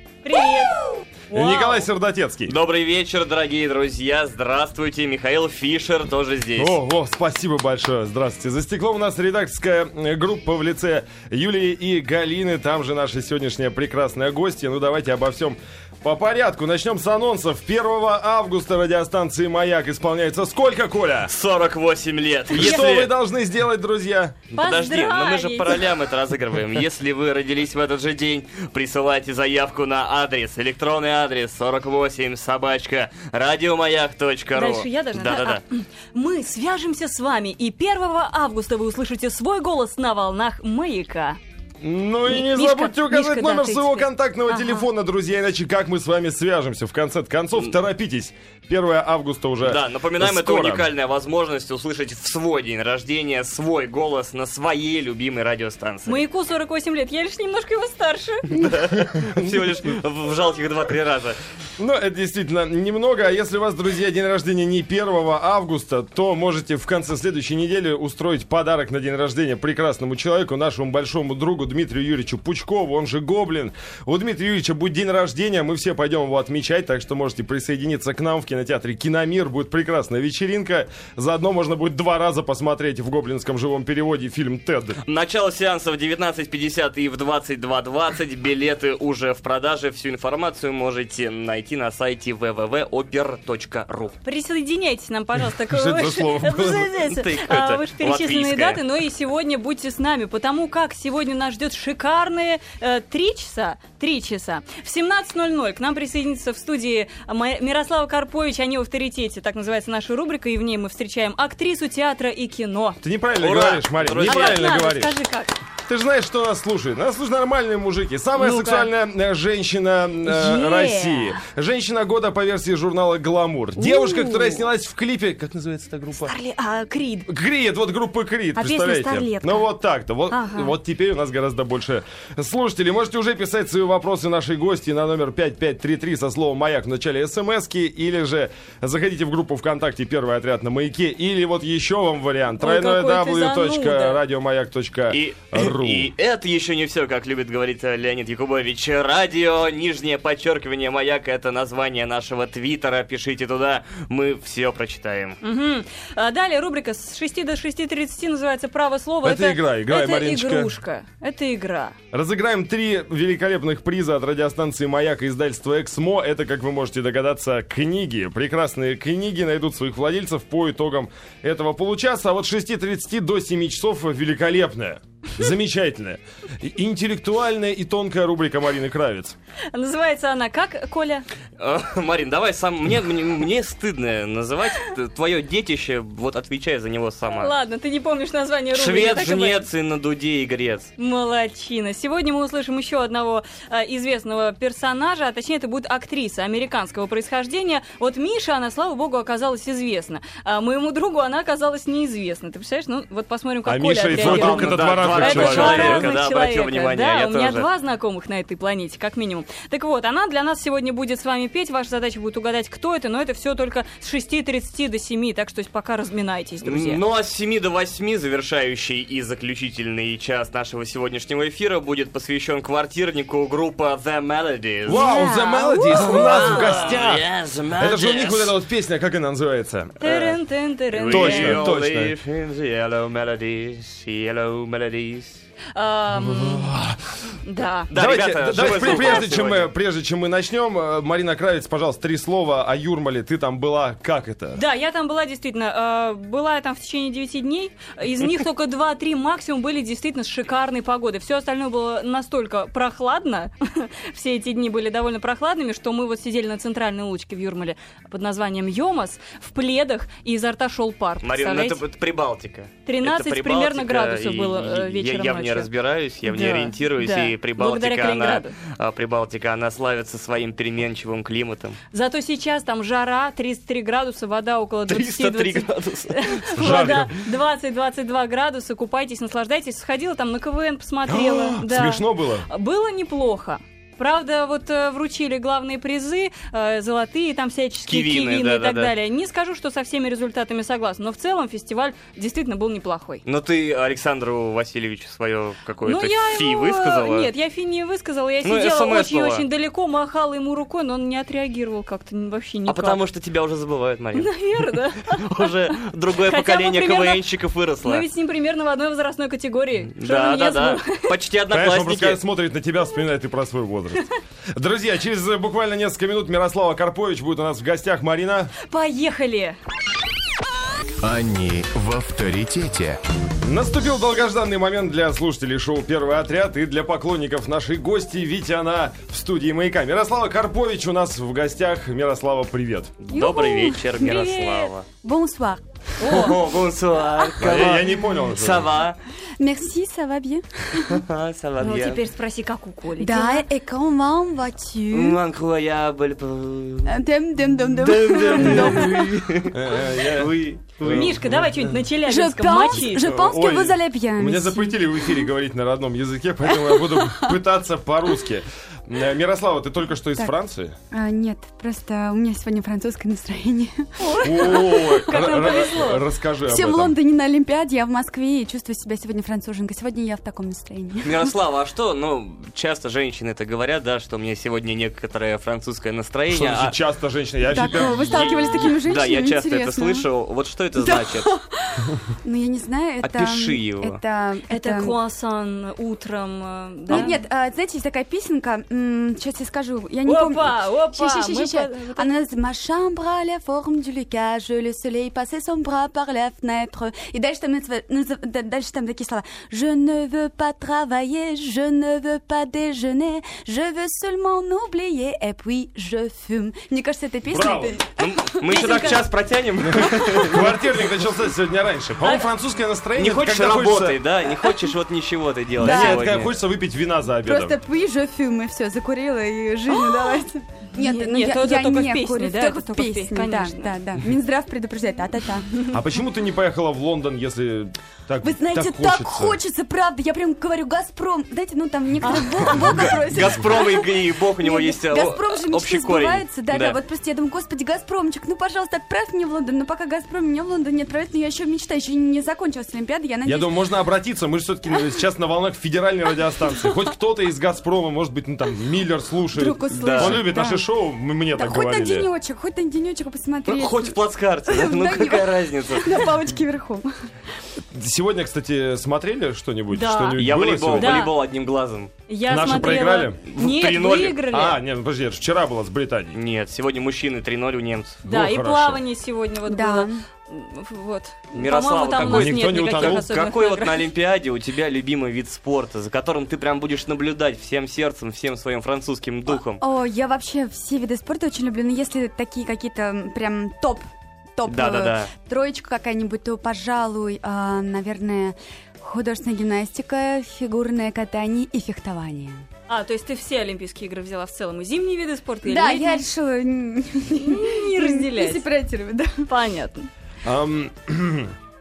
Привет. Вау. Николай Сердотецкий. Добрый вечер, дорогие друзья. Здравствуйте, Михаил Фишер тоже здесь. О, о, спасибо большое. Здравствуйте. За стеклом у нас редакторская э, группа в лице Юлии и Галины. Там же наша сегодняшняя прекрасная гостья. Ну, давайте обо всем по порядку. Начнем с анонсов. 1 августа радиостанции «Маяк» исполняется сколько, Коля? 48 лет. Что Если- вы должны сделать, друзья? Ну, Подожди, но мы же Поздравить. по ролям это разыгрываем. Если вы родились в этот же день, присылайте заявку на адрес, электронный адрес 48 собачка радиомаяк.ру. Дальше я должна. Да-да-да. А, Мы свяжемся с вами, и 1 августа вы услышите свой голос на волнах маяка. Ну и Ми- не Мишка, забудьте указать Мишка, да, номер ты своего теперь. контактного Ага. телефона, друзья, иначе как мы с вами свяжемся? В конце концов, торопитесь. 1 августа уже А. Да, напоминаем, это скоро. уникальная возможность услышать в свой день рождения свой голос на своей любимой радиостанции. Маяку 48 лет, я лишь немножко его старше. всего лишь в в жалких 2-3 раза. Ну, это действительно немного. А если у вас, друзья, день рождения не 1 августа, то можете в конце следующей недели устроить подарок на день рождения прекрасному человеку, нашему большому другу Дмитрию Юрьевичу Пучкову, он же Гоблин. У Дмитрия Юрьевича будет день рождения, мы все пойдем его отмечать, так что можете присоединиться к нам в кинотеатре «Киномир». Будет прекрасная вечеринка. Заодно можно будет два раза посмотреть в гоблинском живом переводе фильм «Тед». Начало сеанса в 19.50 и в 22.20. Билеты уже в продаже. Всю информацию можете найти на сайте www.oper.ru. Присоединяйтесь нам, пожалуйста, к Что это за слово было? Присоединяйтесь. Ты какой-то А, Ваши перечисленные латвийская. даты, но и сегодня будьте с нами, потому как сегодня нас ждет шикарные э, три часа, три часа. В 17.00 к нам присоединится в студии Ма- Мирослава Карпович, они в авторитете, так называется наша рубрика, и в ней мы встречаем актрису театра и кино. Ты неправильно Ура! говоришь, Марин, Друзья. А как неправильно надо? говоришь. Скажи как. Ты же знаешь, что нас слушает. Нас слушают нормальные мужики. Самая Ну-ка. сексуальная э, женщина э, Е. России. Женщина года по версии журнала «Гламур». Девушка, У. которая снялась в клипе... Как называется эта группа? Орли- а, Крид. Крид, вот группа Крид, А песня представляете? «Старлетка». Ну вот так-то. Вот, Ага. вот теперь у нас гораздо больше слушателей. Можете уже писать свои вопросы нашей гости на номер 5533 со словом «Маяк» в начале смс или же заходите в группу ВКонтакте «Первый отряд на маяке» или вот еще вам вариант. Ой, Тройное какой ты зануда. И, www.radiomayak.ru и это еще не все, как любит говорить э, Леонид Якубович. Радио, нижнее подчеркивание маяк, это название нашего твиттера. Пишите туда, мы все прочитаем. Мгм. А Далее рубрика с 6 до 6.30 называется «Право слова». Это игра, играй, это Мариночка. игрушка, это игра. Разыграем три великолепных приза от радиостанции «Маяк» и издательства «Эксмо». Это, как вы можете догадаться, книги. Прекрасные книги найдут своих владельцев по итогам этого получаса. А вот с 6.30 до 7 часов великолепная, замечательная, и- интеллектуальная и тонкая рубрика Марины Кравец. Называется она как, Коля? Э, Марин, давай сам. Мне, мне, мне стыдно называть т- твое детище, вот отвечай за него сама. Ладно, ты не помнишь название рубрики. Швед, так и быть. жнец и на дуде игрец. Молодчина. Сегодня мы услышим еще одного э, известного персонажа, а точнее это будет актриса американского происхождения. Вот Миша, она, слава богу, оказалась известна. А моему другу она оказалась неизвестна. Ты представляешь? Ну, вот посмотрим, как А Коля Миша и твой отреагирует. друг это два разных Это человека. два человека, разных да, обратил человека. внимание, Да, я у меня тоже. два знакомых на этой планете, как минимум. Так вот, она для нас сегодня будет с вами петь. Ваша задача будет угадать, кто это, но это все только с 6.30 до 7, так что пока разминайтесь, друзья. Ну а с 7 до 8 завершающий и заключительный час нашего сегодняшнего эфира будет посвящен квартирнику группа The Melodies. Вау, The Melodies у нас в гостях! Yeah, The Это же у них вот Melodies. эта вот песня, как она называется? э, Тырын-тын-тырын. Точно, We all точно. live in the yellow melodies, yellow melodies. Ам, Да. Да, давайте, ребята, да- давайте живой звук пре- прежде, был чем сегодня. мы, прежде чем мы начнем, э, Марина Кравец, пожалуйста, три слова о Юрмале. Ты там была, как это? Да, я там была действительно, э, была я там в течение 9 дней, из них только 2-3 максимум были действительно с шикарной погодой. Все остальное было настолько прохладно, все эти дни были довольно прохладными, что мы вот сидели на центральной улочке в Юрмале под названием Йомас в пледах, и изо рта шел пар. Марина, ну это, представляете? вот Прибалтика. 13 Это Прибалтика, примерно градусов и- было, э, и- вечером, Я, я в ней ночью. разбираюсь, я в ней Да, ориентируюсь, да. и Прибалтика, Благодаря она, Калининграду. а, Прибалтика, она славится своим переменчивым климатом. Зато сейчас там жара, 33 градуса, вода около 303 20-20. градуса. Вода 20-22 градуса, купайтесь, наслаждайтесь. Сходила там на КВН, посмотрела. да. А, Смешно было? Было неплохо. Правда, вот э, вручили главные призы, э, золотые, там всяческие Кивины, кивины, и так да-да-да. далее. Не скажу, что со всеми результатами согласна, но в целом фестиваль действительно был неплохой. Но ты Александру Васильевичу свое какое-то Ну, я фи его- высказала. Нет, я фи не высказала, я Ну, сидела SMS была. очень-очень далеко, махала ему рукой, но он не отреагировал как-то н- вообще а никак. потому что тебя уже забывают, Марина. Наверное. Уже другое Хотя бы поколение примерно- КВНщиков выросло. Мы ведь с ним примерно в одной возрастной категории. Что Да, он да, ест, да. Почти ну. Конечно, он просто когда одноклассники. смотрит на тебя, вспоминает и про свой возраст. Друзья, через э, буквально несколько минут Мирослава Карпович будет у нас в гостях. Марина, Поехали! Они в авторитете. Наступил долгожданный момент для слушателей шоу «Первый отряд» и для поклонников нашей гости, ведь она в студии «Маяка». Мирослава Карпович у нас в гостях. Мирослава, привет. Добрый Юху! вечер, Привет! Мирослава. Bonsoir. О, О, бонсуар, А Я, кава. я не понял. что- Сова. Merci, ça va bien Ага, сова, ну я. теперь спроси, как у Коли. Да, дела? et comment vas-tu Mm. Euh, М, incroyable. Dum, dum, dum, dum. Э, э, я- Вы- вы- Мишка, давай что-нибудь на Je Челябинском pense, мочи. je pense que Ой. vous allez bien. Меня monsieur. запретили в эфире говорить на родном языке, поэтому я буду пытаться по-русски. Э, Мирослава, ты только что из Так. Франции? А, Нет, просто у меня сегодня французское настроение. Ой, Как нам р- р- повезло. Расскажи об Все в этом. Лондоне на Олимпиаде, я в Москве и чувствую себя сегодня француженкой. Сегодня я в таком настроении. Мирослава, а что, ну, часто женщины это говорят, да, что у меня сегодня некоторое французское Что настроение. а- значит часто женщина? Я Так, вообще- э, вы сталкивались с такими женщинами? Да, я часто это Интересно. слышал. Вот что это Да. значит? Ну, я не знаю, это... Опиши его. Это... Это круассан утром, э, да? Нет, нет, а, знаете, есть такая песенка, сейчас я скажу, я не помню. Опа, опа, Ща, ща, ща, мы ща. по- а, вот Она называется «Ma chambre à la forme du lucage, le soleil passait son bras par la fenêtre». И дальше там, назва- назва- да- дальше там такие слова. «Je ne veux pas travailler, je ne veux pas déjeuner, je veux seulement m'oublier, et puis je fume». Мне кажется, эта песня... Браво. это- Ну, Мы еще так час протянем. Квартирник начался сегодня раньше. А По-моему, французское настроение... Не это хочешь когда хочется- работай, да? Не хочешь вот ничего ты делать Да, нет, когда сегодня. хочется выпить вина за обедом. Просто «puis je fume», и все, закурила, и жизнь давайте. Нет, нет, это только в песне, курю, да, только это в только в песне, песне, да, конечно. да, да. Минздрав предупреждает, а-та-та. А почему ты не поехала в Лондон, если так Вы знаете, так хочется? так хочется, правда. Я прям говорю, Газпром. Знаете, ну там некоторые бог- Бога просят. Газпром и- и бог А. у него Нет, есть э, Газпром же о- общий мечты корень. сбываются, да, да, вот просто я думаю, господи, Газпромчик, ну, пожалуйста, отправь меня в Лондон, но пока Газпром меня в Лондон не отправит, но я еще мечтаю, еще не закончилась Олимпиада, я Я надеюсь, думаю, можно обратиться. Мы же все-таки сейчас на волнах федеральной радиостанции. Хоть кто-то из Газпрома, может быть, ну там Миллер слушает. вдруг услышит. Он любит да. наши шоу, м- мне Да так хоть на говорили. денечек, хоть на денечек Ну, посмотреть. Хоть в плацкарте, да, ну Да, какая нет. разница. На палочке верхом. Сегодня, кстати, смотрели что-нибудь? Да. Что-нибудь Я было волейбол, сегодня? Да. волейбол одним глазом. Я Наши смотрела... проиграли? Нет, 3:0. выиграли. А, нет, подожди, это ж вчера была с Британией. Нет, сегодня мужчины 3-0 у немцев. да, О, и ну, хорошо. плавание сегодня вот Да. было. Вот. Мирослава, По-моему, там у какой- нас Никто нет не никаких утонул. особенных Какой вот выигрышей. на Олимпиаде у тебя любимый вид спорта, за которым ты прям будешь наблюдать всем сердцем, всем своим французским духом? О, я вообще все виды спорта очень люблю, но если такие какие-то м, прям топ, топ, э, Да-да-да. троечка какая-нибудь, то, пожалуй, а, наверное, художественная гимнастика, фигурное катание и фехтование. А, то есть ты все Олимпийские игры взяла в целом? И зимние виды спорта, и Да, я летние? решила н- не Не разделять. сепаратировать, да. Понятно. Ам,